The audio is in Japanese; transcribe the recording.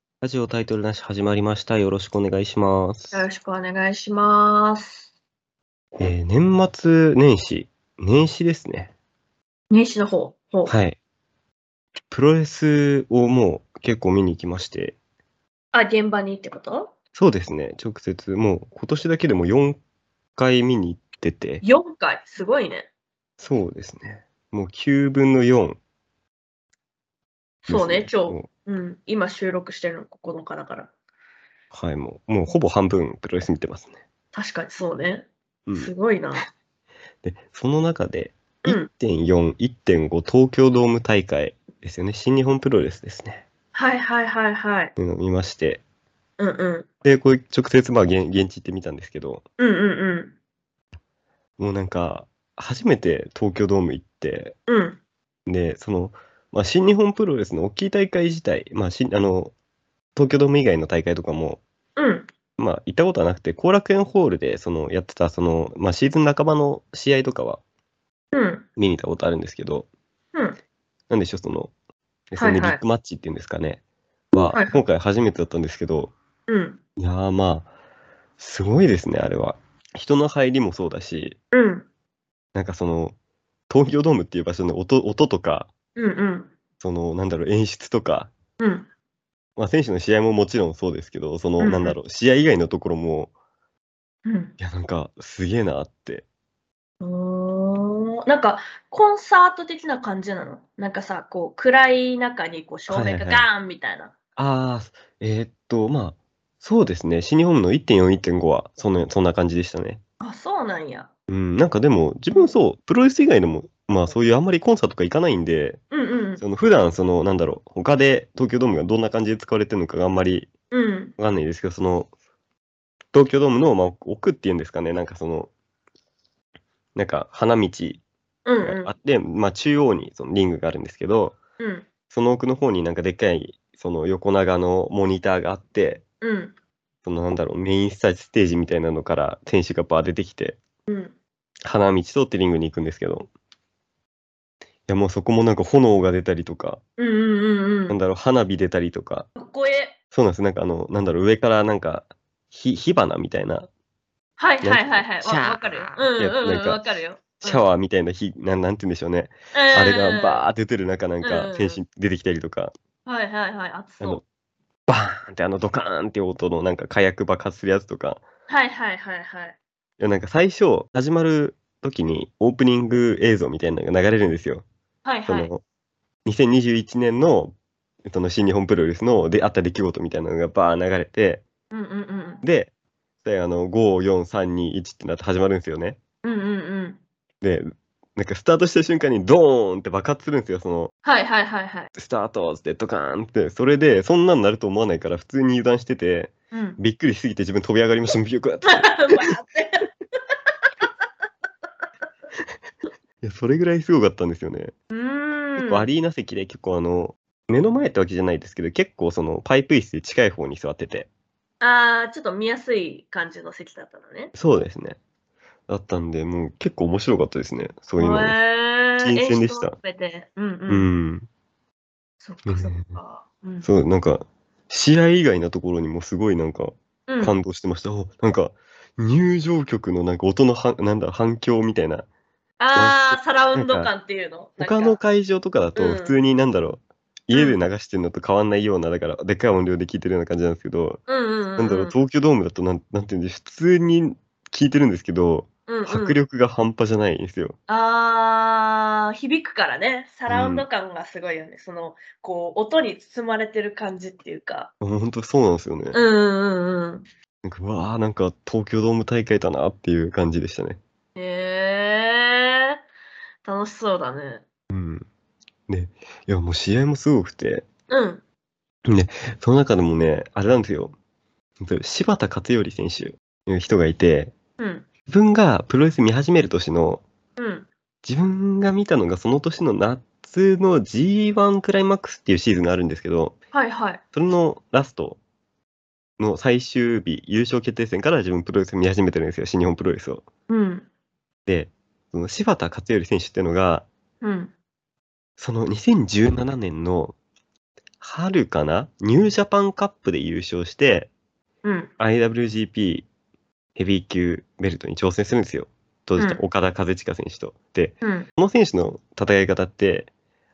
ラジオタイトルなし始まりました。よろしくお願いします。よろしくお願いします。えー年末年始、年始ですね。年始の方、ほうはい。プロレスをもう結構見に行きまして、あ、現場にってことそうですね、直接、もう今年だけでも4回見に行ってて、 ?4 回、すごいね。そうですね、もう9分の4、そうね、超今日、うん、今収録してるの9日だから。はい、もう、もうほぼ半分プロレス見てますね。確かにそうね。うすん、ごいな。で、その中で、うん。 1.4、1.5東京ドーム大会ですよね、新日本プロレスですね。はいはいはいはい。っていうのを見まして、うんうん。で、これ直接、まあ、現現地行ってみたんですけど、うんうんもうなんか、初めて東京ドーム行って、うん。うん。で、その、まあ、新日本プロレスの大きい大会自体、まあ、新あの、東京ドーム以外の大会とかも、うん。まあ、行ったことはなくて、後楽園ホールで、その、やってた、その、まあ、シーズン半ばの試合とかはうん。見に行ったことあるんですけど、うん。なんでしょう、その、ですはいはね、いビッグマッチっていうんですかね、は、はいはい今回初めてだったんですけど、うん。いやーまあ、すごいですね、あれは。人の入りもそうだし、うん。なんかその、東京ドームっていう場所の音音とか、うんうん。その、なんだろう、演出とか、うん。まあ、選手の試合ももちろんそうですけど、その、うんうんなんだろう、試合以外のところも、うん。いや、なんか、すげえなって。おーなんかコンサート的な感じなのなんかさこう暗い中にこう照明がはいはガーンみたいな。ああ、えーっと、まあ、そうですね、新日本の1.4、1.5は、そんな、そんな感じでしたね。あそうなんや。うん、なんかでも、自分そう、プロレス以外でも、まあ、そういうあんまりコンサートとか行かないんで、うんうんその普段その、なんだろう、他で東京ドームがどんな感じで使われてるのかがあんまりうんわかんないですけど、その、東京ドームの、まあ、奥っていうんですかね、なんかその、なんか花道うんうんがあって、まあ中央にそのリングがあるんですけど、うんその奥の方になんかでっかい、その横長のモニターがあって、うんそのなんだろう、メインスタステージみたいなのから選手がバー出てきて、うん花道通ってリングに行くんですけど、いやもうそこもなんか炎が出たりとか、うんうんなうんんだろう、花火出たりとか、かっこええそうなんです。なんかあの、なんだろう、上からなんか、ひ火花みたいな、はいはいはいはいシャーわわかるようんうんいやうなんんかわかるよシャワーみたいな火、なんなんて言うんでしょうね。ああれがバーーって出てる中、なんうんうか、ん選手出てきたりとか、はいはいはい熱あのそう、バーンってあのドカーンって音のなんか火薬爆発するやつとか、はいはいはいはいいやなんか最初、始まる時にオープニング映像みたいなのが流れるんですよ。はいそはいの、2021年の、その新日本プロレスのであった出来事みたいなのがバーン流れて、うんうんうんで、であの、5、4、3、2、1ってなって始まるんですよね。うんうんうんで、なんかスタートした瞬間にドーンって爆発するんですよ、その、はいはいはいはいスタートっつってドカーンって、それで、そんなんなると思わないから、普通に油断してて、うんびっくりしすぎて自分飛び上がりました、ビュークって。バーっていや、それぐらいすごかったんですよね。 う結ー構んアリーナ席で結構あの、目の前ってわけじゃないですけど、結構そのパイプ椅子で近い方に座ってて。あーちょっと見やすい感じの席だったのねそうですね。だったんで、もう結構面白かったですね、そういうの。へー新鮮でした演出も含めてうんううんん。そっかそっかうんそう、なんか、試合以外のところにもすごいなんか、うん感動してました。おなんか入場曲のなんか音のはなんだ反響みたいな。あーサラウンなドんか感っていうのなんか他の会場とかだうとん普通になんだろう、うん家で流してるのと変わんないようなだからでっかい音量で聞いてるような感じなんですけど、うんうんうんうんなんだろう東京ドームだとなんなんていうんで普通に聞いてるんですけどうんうん迫力が半端じゃないんですよ。あー響くからねサラウンド感がすごいよね、そのこう音に包まれてる感じっていうか本当そうなんですよね。うんうんうんなんかうわあなんか東京ドーム大会だなっていう感じでしたね。へえー、楽しそうだねうん。ねいやもう試合もすごくてうんその中でもね、あれなんですよ。柴田勝頼選手という人がいて、うん自分がプロレス見始める年の、うん自分が見たのがその年の夏の G1 クライマックスっていうシーズンがあるんですけど、はいはいそれのラストの最終日、優勝決定戦から自分プロレス見始めてるんですよ、新日本プロレスを。うんで、その柴田勝頼選手っていうのが、うんその2017年の春かなニュージャパンカップで優勝して、うん。 IWGP ヘビー級ベルトに挑戦するんですよ。当時いたうん岡田和親選手と。で、うん。この選手の戦い方って、